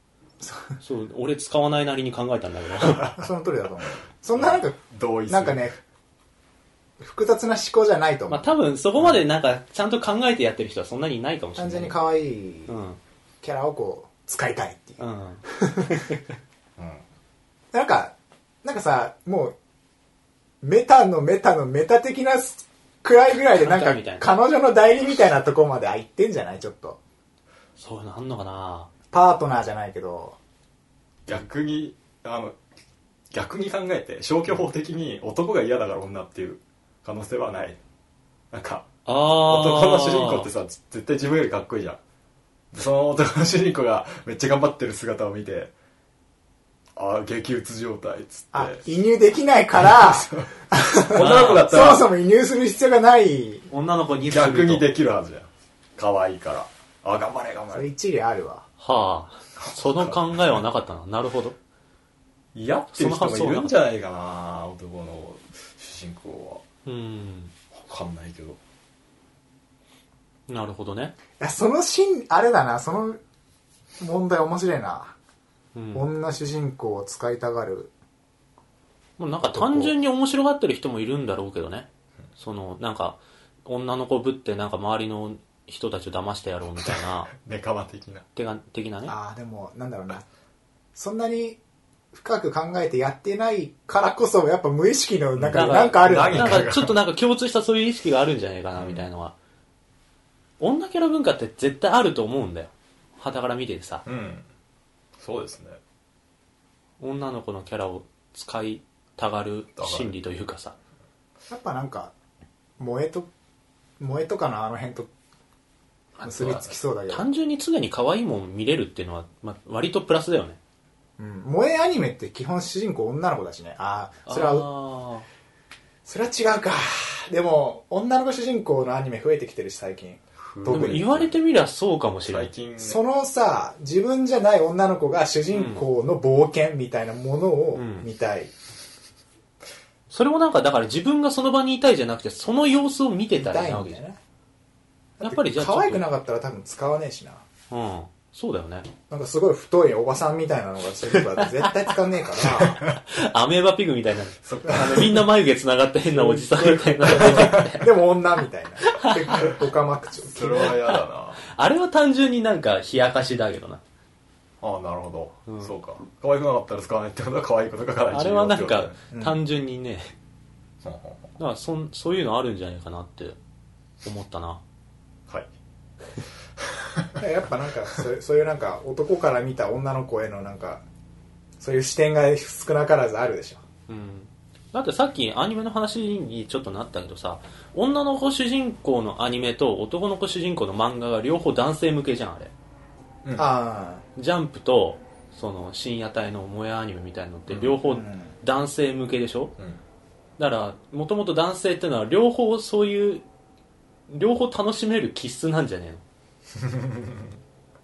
そう俺使わないなりに考えたんだけど その通りだと思う。そんななんか、同意する。なんかね、複雑な思考じゃないと思まあう。多分そこまでなんかちゃんと考えてやってる人はそんなにいないかもしれな単い純に可愛いうんキャラをこう、使いたいっていう。うんうん。なんか、なんかさ、もう、メタのメタのメタ的なくらいぐらいで、なんメかタみたいな、彼女の代理みたいなとこまでは行ってんじゃないちょっと。そういうのあんのかなパートナーじゃないけど、逆にあの逆に考えて消去法的に男が嫌だから女っていう可能性はないなんかああ男の主人公ってさず絶対自分よりかっこいいじゃんでその男の主人公がめっちゃ頑張ってる姿を見てああ激うつ状態っつあっ、て移入できない から、女の子だったそもそらも移入する必要がない。女の子にすると逆にできるはずじゃん可愛いからあー頑張れ頑張それれ一理あるわ。はあその考えはなかったななるほど嫌っていう人もいるんじゃないかな男の主人公うんはわかんないけどなるほどね、いやそのシーン、あれだな、その問題面白いな。うん、も女主人公を使いたがる。うなんか単純に面白がってる人もいるんだろうけどねそのなんか女の子ぶってなんか周りの人たちを騙してやろうみたいな、ネカマ的な。てか的なね。ああでもなんだろうなそんなに深く考えてやってないからこそやっぱ無意識のなんかなんかなんかあるんだねなんかちょっとなんか共通したそういう意識があるんじゃないかなみたいなのは、女キャラ文化って絶対あると思うんだよ傍から見ててさうん。そうですね。女の子のキャラを使いたがる心理というかさやっぱなんか萌えと萌えとかのあの辺と結びつきそうだけど、単純に常に可愛いもん見れるっていうのは、まあ、割とプラスだよねうん、萌えアニメって基本主人公女の子だしねああそれはあそれは違うかでも女の子主人公のアニメ増えてきてるし最近ーでも言われてみりゃそうかもしれな最い近ね、そのさ自分じゃない女の子が主人公の冒険みたいなものをうん見たい、それもなんかだから自分がその場にいたいじゃなくてその様子を見て見たたらいなんわだけじゃよんねやっぱりじゃあちょっ可と愛くなかったら多分使わねえしなうんそうだよねなんかすごい太いおばさんみたいなのが主人公だと 絶対使わねえかアメーバピグみたいなそっあのみんな眉毛繋がった変なおじさんみたいなのが出てきてらでも女みたいな結構オカマ口調それは嫌だな。あれは単純になんか冷やかしだけどな。 ああ、なるほど、うんそうか。可愛くなかったら使わないってことは可愛いことかからあれはなんかうん単純にね、ほんほんほだからそんそういうのあるんじゃないかなって思ったな。んはい。やっぱなんかそうそういうなんか男から見た女の子へのなんかそういう視点が少なからずあるでしょうん。だってさっきアニメの話にちょっとなったけどさ、女の子主人公のアニメと男の子主人公の漫画が両方男性向けじゃん、あれ。うんあジャンプと、その深夜帯の萌えアニメみたいなのって両あ、方男性向けでしょ、うん。だから、もともと男性ってのは両方そういう、両方楽しめる気質なんじゃねえの